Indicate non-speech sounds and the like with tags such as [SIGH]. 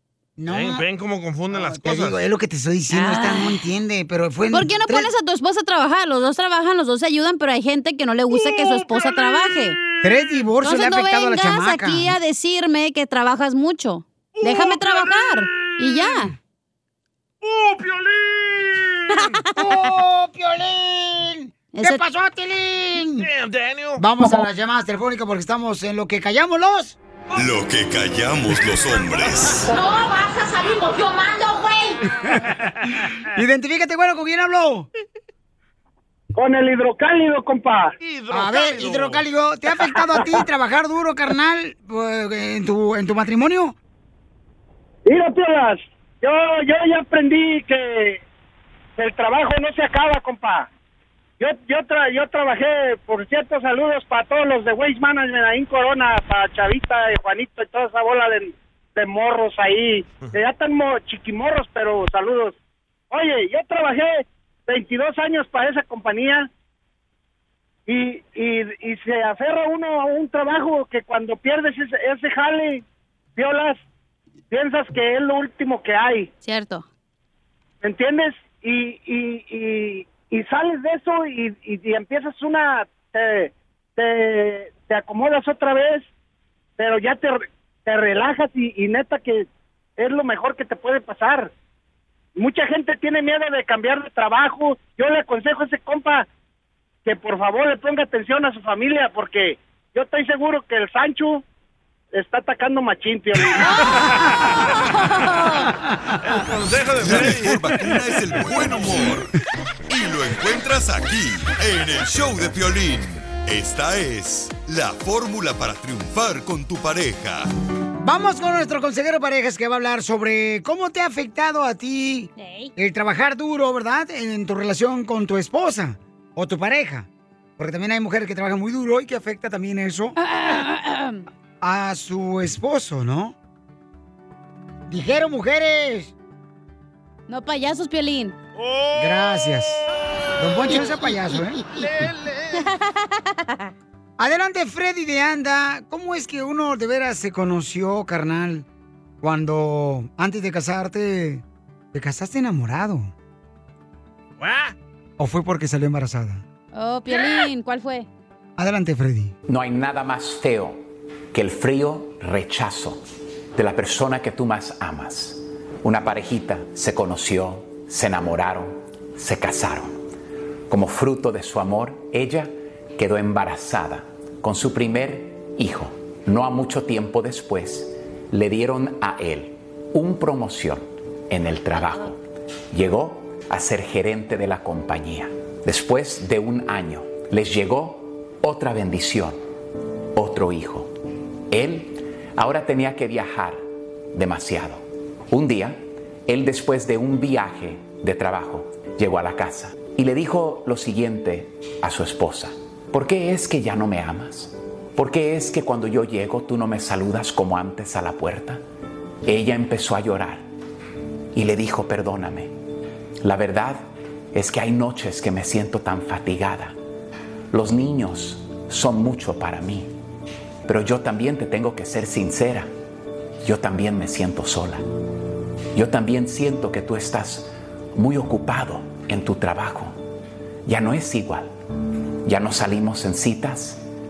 Ven, ven cómo confunden las Te cosas. digo, es lo que te estoy diciendo, esta no entiende, pero fue... en Ah. ¿Por qué no tres- pones a tu esposa a trabajar? Los dos trabajan, los dos se ayudan, pero hay gente que no le gusta que su esposa trabaje. Tres divorcios Entonces le ha no afectado a la vengas chamaca. aquí a decirme que trabajas mucho. Déjame trabajar y ya. ¡Oh, [LAUGHS] Piolín! ¡Oh, Piolín! ¿Qué Ese- pasó, Tilín? Damn, Daniel. Vamos a las llamadas telefónicas porque estamos en lo que callamos los... Lo que callamos los hombres. No vas a salir yo mando, [LAUGHS] güey. Identifícate, bueno, ¿con quién hablo? Con el hidrocálido, compa. A ver, hidrocálido, ¿te ha afectado [LAUGHS] a ti trabajar duro, carnal, eh, en tu, en tu matrimonio? Mira, piolas, yo, yo ya aprendí que el trabajo no se acaba, compa. Yo, yo, tra- yo trabajé, por cierto, saludos para todos los de Waste Management ahí en Corona, para Chavita y Juanito y toda esa bola de, de morros ahí, que ya están mo- chiquimorros, pero saludos. Oye, yo trabajé 22 años para esa compañía y, y, y se aferra uno a un trabajo que cuando pierdes ese, ese jale, violas, piensas que es lo último que hay. Cierto. ¿Me entiendes? Y, y, y, y sales de eso y, y, y empiezas una... Te, te, te acomodas otra vez, pero ya te, re- te relajas y, y neta que es lo mejor que te puede pasar. Mucha gente tiene miedo de cambiar de trabajo. Yo le aconsejo a ese compa que por favor le ponga atención a su familia porque yo estoy seguro que el Sancho está atacando machín, Piolín. consejo de La mejor vacuna es el buen humor. Y lo encuentras aquí, en el show de Piolín. Esta es la fórmula para triunfar con tu pareja. Vamos con nuestro consejero parejas que va a hablar sobre cómo te ha afectado a ti el trabajar duro, ¿verdad? En, en tu relación con tu esposa o tu pareja. Porque también hay mujeres que trabajan muy duro y que afecta también [COUGHS] eso a su esposo, ¿no? Dijeron mujeres. No payasos, Piolín. Gracias. Don Poncho no sea payaso, [LAUGHS] ¿eh? Adelante, Freddy de Anda. ¿Cómo es que uno de veras se conoció, carnal, cuando antes de casarte, te casaste enamorado? ¿O fue porque salió embarazada? Oh, Piolín, ¿cuál fue? Adelante, Freddy. No hay nada más feo que el frío rechazo de la persona que tú más amas. Una parejita se conoció, se enamoraron, se casaron. Como fruto de su amor, ella quedó embarazada con su primer hijo. No a mucho tiempo después, le dieron a él un promoción en el trabajo. Llegó a ser gerente de la compañía. Después de un año, les llegó otra bendición, otro hijo. Él ahora tenía que viajar demasiado. Un día, él después de un viaje de trabajo, llegó a la casa y le dijo lo siguiente a su esposa. ¿Por qué es que ya no me amas? ¿Por qué es que cuando yo llego tú no me saludas como antes a la puerta? Ella empezó a llorar y le dijo, perdóname. La verdad es que hay noches que me siento tan fatigada. Los niños son mucho para mí. Pero yo también te tengo que ser sincera. Yo también me siento sola. Yo también siento que tú estás muy ocupado en tu trabajo. Ya no es igual. Ya no salimos en citas.